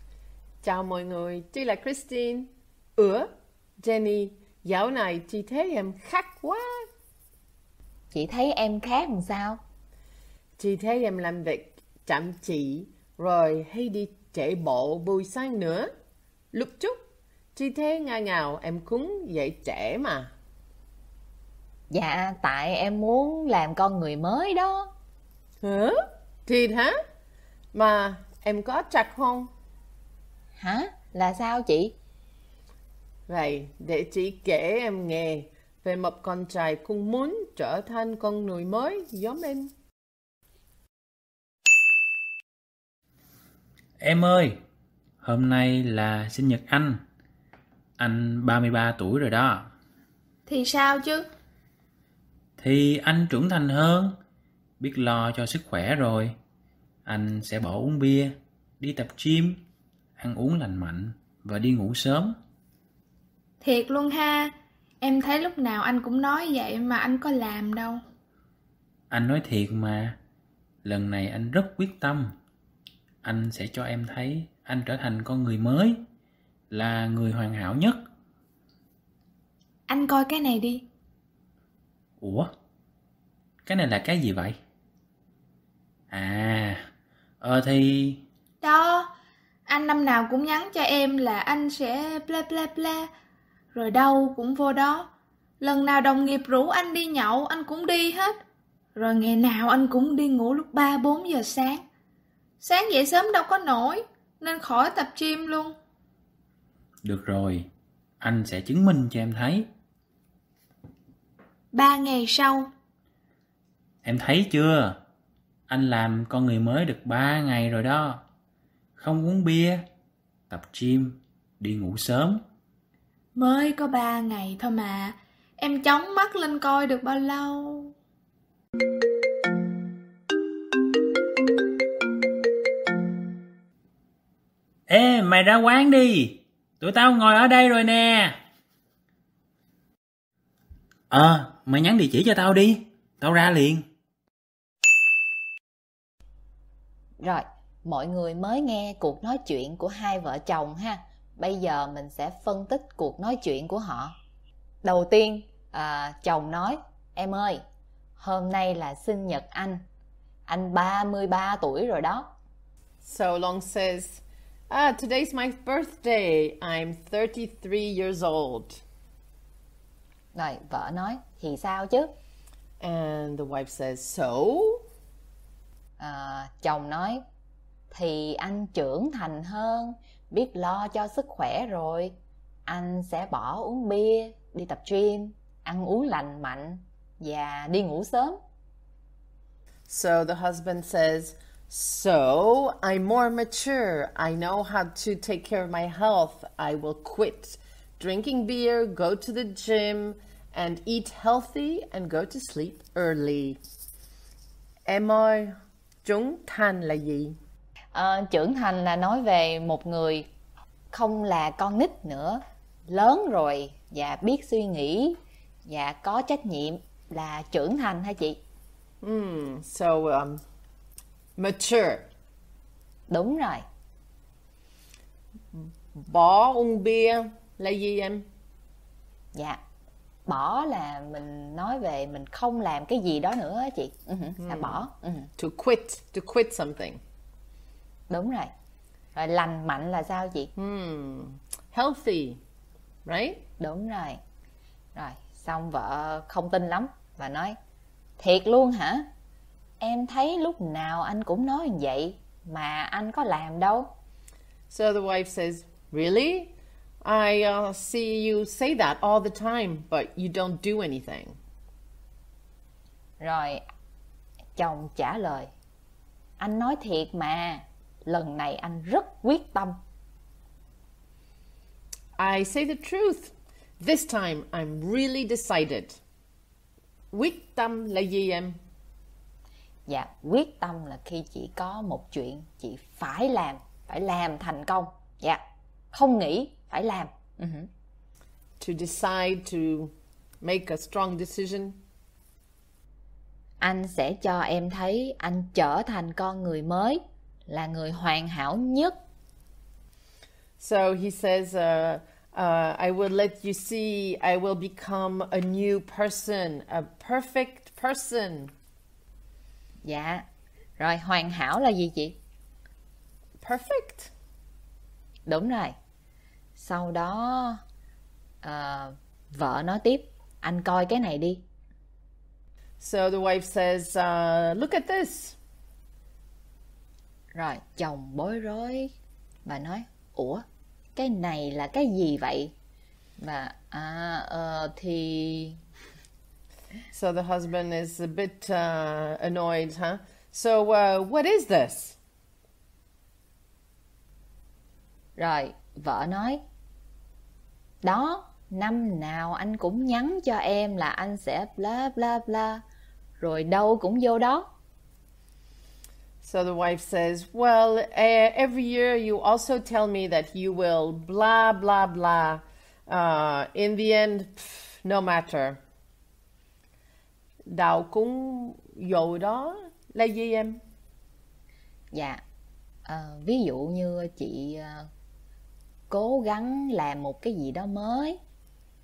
Chào mọi người, chị là Christine. Ủa, Jenny, dạo này chị thấy em khác quá. Chị thấy em khác làm sao? Chị thấy em làm việc chăm chỉ, rồi hay đi chạy bộ buổi sáng nữa. Lúc trước, chị thấy ngày nào em cũng dậy trẻ mà. Dạ, tại em muốn làm con người mới đó. Hả? Thiệt hả? Mà em có chặt không? Hả? Là sao chị? Vậy, để chị kể em nghe về một con trai cũng muốn trở thành con người mới giống em. Em ơi, hôm nay là sinh nhật anh. Anh 33 tuổi rồi đó. Thì sao chứ? Thì anh trưởng thành hơn, biết lo cho sức khỏe rồi. Anh sẽ bỏ uống bia, đi tập gym, ăn uống lành mạnh và đi ngủ sớm. Thiệt luôn ha. Em thấy lúc nào anh cũng nói vậy mà anh có làm đâu. Anh nói thiệt mà, lần này anh rất quyết tâm. Anh sẽ cho em thấy anh trở thành con người mới, là người hoàn hảo nhất. Anh coi cái này đi. Ủa? Cái này là cái gì vậy? À, ờ thì... Đó, anh năm nào cũng nhắn cho em là anh sẽ bla bla bla. Rồi đâu cũng vô đó. Lần nào đồng nghiệp rủ anh đi nhậu, anh cũng đi hết. Rồi ngày nào anh cũng đi ngủ lúc 3-4 giờ sáng. Sáng dậy sớm đâu có nổi, nên khỏi tập gym luôn. Được rồi, anh sẽ chứng minh cho em thấy. Ba ngày sau, Em thấy chưa? Anh làm con người mới được 3 ngày rồi đó. Không uống bia, tập gym, đi ngủ sớm. mới có ba ngày thôi mà. Em chóng mắt lên coi được bao lâu. Ê, mày ra quán đi. Tụi tao ngồi ở đây rồi nè. Ờ, mày nhắn địa chỉ cho tao đi. Tao ra liền. Rồi, mọi người mới nghe cuộc nói chuyện của hai vợ chồng ha. Bây giờ mình sẽ phân tích cuộc nói chuyện của họ. Đầu tiên, à, chồng nói, em ơi, hôm nay là sinh nhật anh. Anh 33 tuổi rồi đó. So Long says, Ah, today's my birthday. I'm 33 years old. Rồi, vợ nói, thì sao chứ? And the wife says, So? À, chồng nói, thì anh trưởng thành hơn, biết lo cho sức khỏe rồi. Anh sẽ bỏ uống bia, đi tập gym, ăn uống lành mạnh và đi ngủ sớm. So the husband says, So I'm more mature. I know how to take care of my health. I will quit drinking beer, go to the gym, and eat healthy and go to sleep early. Em ơi, trưởng thành là gì? Ờ, trưởng thành là nói về một người không là con nít nữa, lớn rồi và biết suy nghĩ và có trách nhiệm là trưởng thành hả chị? Hmm, so um, mature. Đúng rồi. Bỏ uống bia là gì em? Dạ. Bỏ là mình nói về mình không làm cái gì đó nữa á chị. Ừ, là bỏ. Ừ, To quit, to quit something. đúng rồi. Rồi lành mạnh là sao chị? Hmm, healthy, right? Đúng rồi. Rồi, xong vợ không tin lắm và nói Thiệt luôn hả? Em thấy lúc nào anh cũng nói như vậy mà anh có làm đâu. So the wife says, Really? I uh, see you say that all the time, but you don't do anything. Rồi chồng trả lời Anh nói thiệt mà Lần này anh rất quyết tâm I say the truth. This time I'm really decided. Quyết tâm là gì em? Dạ quyết tâm là khi chị có một chuyện Chị phải làm Phải làm thành công Dạ không nghĩ phải làm hử. To decide to make a strong decision. Anh sẽ cho em thấy Anh trở thành con người mới là người hoàn hảo nhất. So he says, uh, uh, I will let you see, I will become a new person, a perfect person. Dạ. Rồi hoàn hảo là gì chị? Perfect. Đúng rồi. Sau đó ờ, vợ nói tiếp, anh coi cái này đi. So the wife says, uh, Look at this. Rồi chồng bối rối. Bà nói, ủa, cái này là cái gì vậy? Và à ờ, thì So the husband is a bit uh, annoyed, huh? So, uh, what is this? Rồi, vợ nói Đó, năm nào anh cũng nhắn cho em là anh sẽ bla bla bla Rồi đâu cũng vô đó So the wife says, Well, uh, every year you also tell me that you will blah, blah, blah. Uh, in the end, pff, no matter. Đạo cũng dầu đó là gì em? Dạ, ờ, ví dụ như chị ờ, cố gắng làm một cái gì đó mới.